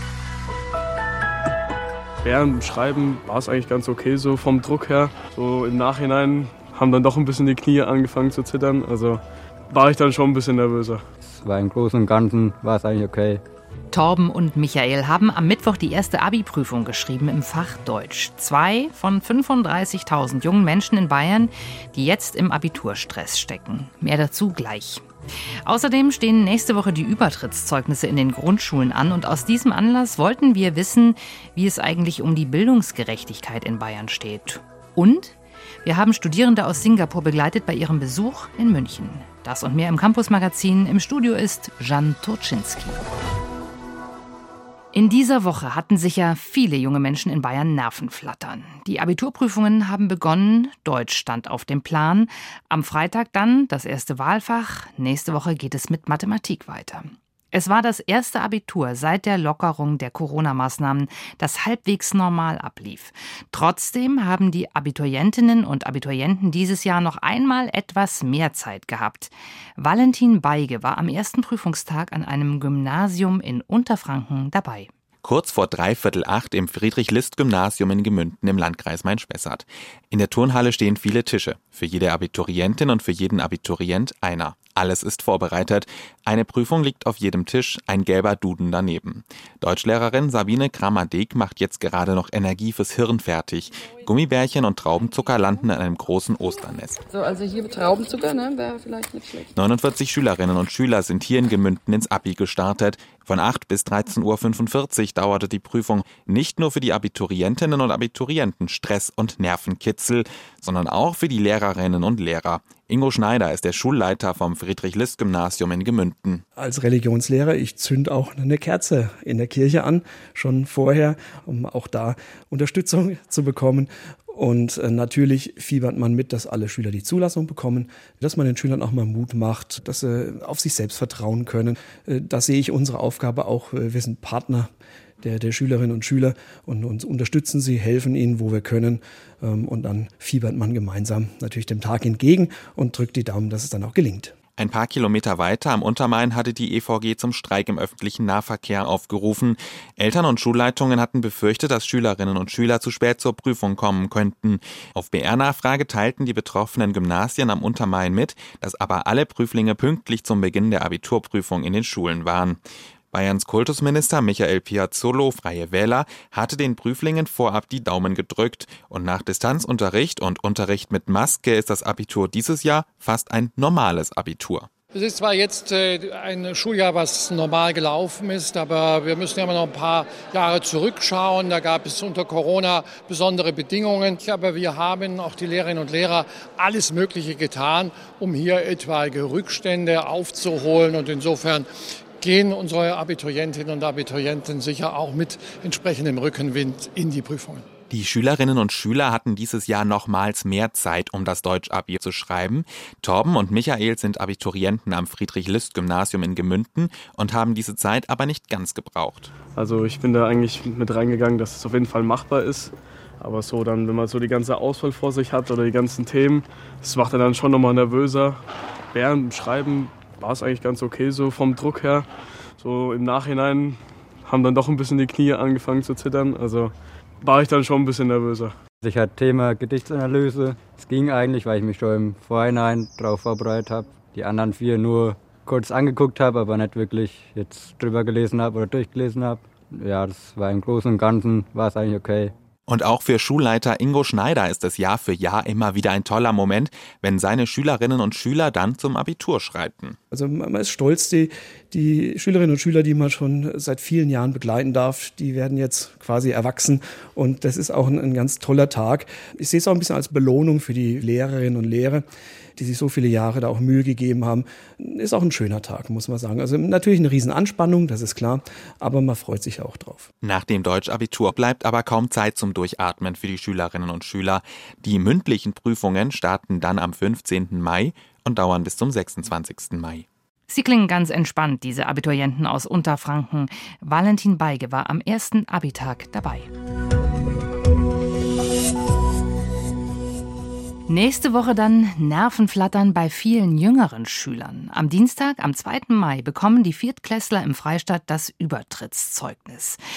Während dem Schreiben war es eigentlich ganz okay so vom Druck her. So im Nachhinein haben dann doch ein bisschen die Knie angefangen zu zittern. Also war ich dann schon ein bisschen nervöser. Es war im Großen und Ganzen war es eigentlich okay. Torben und Michael haben am Mittwoch die erste Abi-Prüfung geschrieben im Fach Deutsch. Zwei von 35.000 jungen Menschen in Bayern, die jetzt im Abiturstress stecken. Mehr dazu gleich. Außerdem stehen nächste Woche die Übertrittszeugnisse in den Grundschulen an und aus diesem Anlass wollten wir wissen, wie es eigentlich um die Bildungsgerechtigkeit in Bayern steht. Und wir haben Studierende aus Singapur begleitet bei ihrem Besuch in München. Das und mehr im Campus-Magazin. Im Studio ist Jan Turczynski. In dieser Woche hatten sich ja viele junge Menschen in Bayern Nervenflattern. Die Abiturprüfungen haben begonnen, Deutsch stand auf dem Plan. Am Freitag dann das erste Wahlfach. Nächste Woche geht es mit Mathematik weiter. Es war das erste Abitur seit der Lockerung der Corona-Maßnahmen, das halbwegs normal ablief. Trotzdem haben die Abiturientinnen und Abiturienten dieses Jahr noch einmal etwas mehr Zeit gehabt. Valentin Beige war am ersten Prüfungstag an einem Gymnasium in Unterfranken dabei kurz vor dreiviertel acht im Friedrich-List-Gymnasium in Gemünden im Landkreis Main-Spessart. In der Turnhalle stehen viele Tische, für jede Abiturientin und für jeden Abiturient einer. Alles ist vorbereitet. Eine Prüfung liegt auf jedem Tisch, ein gelber Duden daneben. Deutschlehrerin Sabine Kramer-Deg macht jetzt gerade noch Energie fürs Hirn fertig. Gummibärchen und Traubenzucker landen in einem großen Osternest. So, also hier Traubenzucker, ne, wäre vielleicht nicht schlecht. 49 Schülerinnen und Schüler sind hier in Gemünden ins Abi gestartet. Von 8 bis 13.45 Uhr dauerte die Prüfung nicht nur für die Abiturientinnen und Abiturienten Stress und Nervenkitzel, sondern auch für die Lehrerinnen und Lehrer. Ingo Schneider ist der Schulleiter vom Friedrich-List-Gymnasium in Gemünden. Als Religionslehrer, ich zünd auch eine Kerze in der Kirche an, schon vorher, um auch da Unterstützung zu bekommen. Und äh, natürlich fiebert man mit, dass alle Schüler die Zulassung bekommen, dass man den Schülern auch mal Mut macht, dass sie auf sich selbst vertrauen können. Äh, da sehe ich unsere Aufgabe auch. Äh, wir sind Partner der, der Schülerinnen und Schüler und uns unterstützen sie, helfen ihnen, wo wir können. Ähm, und dann fiebert man gemeinsam natürlich dem Tag entgegen und drückt die Daumen, dass es dann auch gelingt. Ein paar Kilometer weiter am Untermain hatte die EVG zum Streik im öffentlichen Nahverkehr aufgerufen. Eltern und Schulleitungen hatten befürchtet, dass Schülerinnen und Schüler zu spät zur Prüfung kommen könnten. Auf BR-Nachfrage teilten die betroffenen Gymnasien am Untermain mit, dass aber alle Prüflinge pünktlich zum Beginn der Abiturprüfung in den Schulen waren. Bayerns Kultusminister Michael Piazzolo, Freie Wähler, hatte den Prüflingen vorab die Daumen gedrückt und nach Distanzunterricht und Unterricht mit Maske ist das Abitur dieses Jahr fast ein normales Abitur. Es ist zwar jetzt äh, ein Schuljahr, was normal gelaufen ist, aber wir müssen ja immer noch ein paar Jahre zurückschauen. Da gab es unter Corona besondere Bedingungen. Aber wir haben, auch die Lehrerinnen und Lehrer, alles Mögliche getan, um hier etwaige Rückstände aufzuholen. Und insofern gehen unsere Abiturientinnen und Abiturienten sicher auch mit entsprechendem Rückenwind in die Prüfungen. Die Schülerinnen und Schüler hatten dieses Jahr nochmals mehr Zeit, um das Deutsch-Abi zu schreiben. Torben und Michael sind Abiturienten am Friedrich-List-Gymnasium in Gemünden und haben diese Zeit aber nicht ganz gebraucht. Also ich bin da eigentlich mit reingegangen, dass es auf jeden Fall machbar ist. Aber so dann, wenn man so die ganze Auswahl vor sich hat oder die ganzen Themen, das macht dann schon nochmal nervöser. Während dem Schreiben war es eigentlich ganz okay so vom Druck her. So im Nachhinein haben dann doch ein bisschen die Knie angefangen zu zittern. Also war ich dann schon ein bisschen nervöser. Ich hatte Thema Gedichtsanalyse. Es ging eigentlich, weil ich mich schon im Vorhinein darauf vorbereitet habe. Die anderen vier nur kurz angeguckt habe, aber nicht wirklich jetzt drüber gelesen habe oder durchgelesen habe. Ja, das war im Großen und Ganzen war es eigentlich okay. Und auch für Schulleiter Ingo Schneider ist es Jahr für Jahr immer wieder ein toller Moment, wenn seine Schülerinnen und Schüler dann zum Abitur schreiten. Also man ist stolz, die, die Schülerinnen und Schüler, die man schon seit vielen Jahren begleiten darf, die werden jetzt quasi erwachsen und das ist auch ein, ein ganz toller Tag. Ich sehe es auch ein bisschen als Belohnung für die Lehrerinnen und Lehrer, die sich so viele Jahre da auch Mühe gegeben haben. Ist auch ein schöner Tag, muss man sagen. Also natürlich eine Riesenanspannung, das ist klar, aber man freut sich auch drauf. Nach dem Deutschabitur bleibt aber kaum Zeit Durchatmen für die Schülerinnen und Schüler. Die mündlichen Prüfungen starten dann am 15. Mai und dauern bis zum 26. Mai. Sie klingen ganz entspannt, diese Abiturienten aus Unterfranken. Valentin Beige war am ersten Abitag dabei. Nächste Woche dann Nervenflattern bei vielen jüngeren Schülern. Am Dienstag, am 2. Mai, bekommen die Viertklässler im Freistaat das Übertrittszeugnis.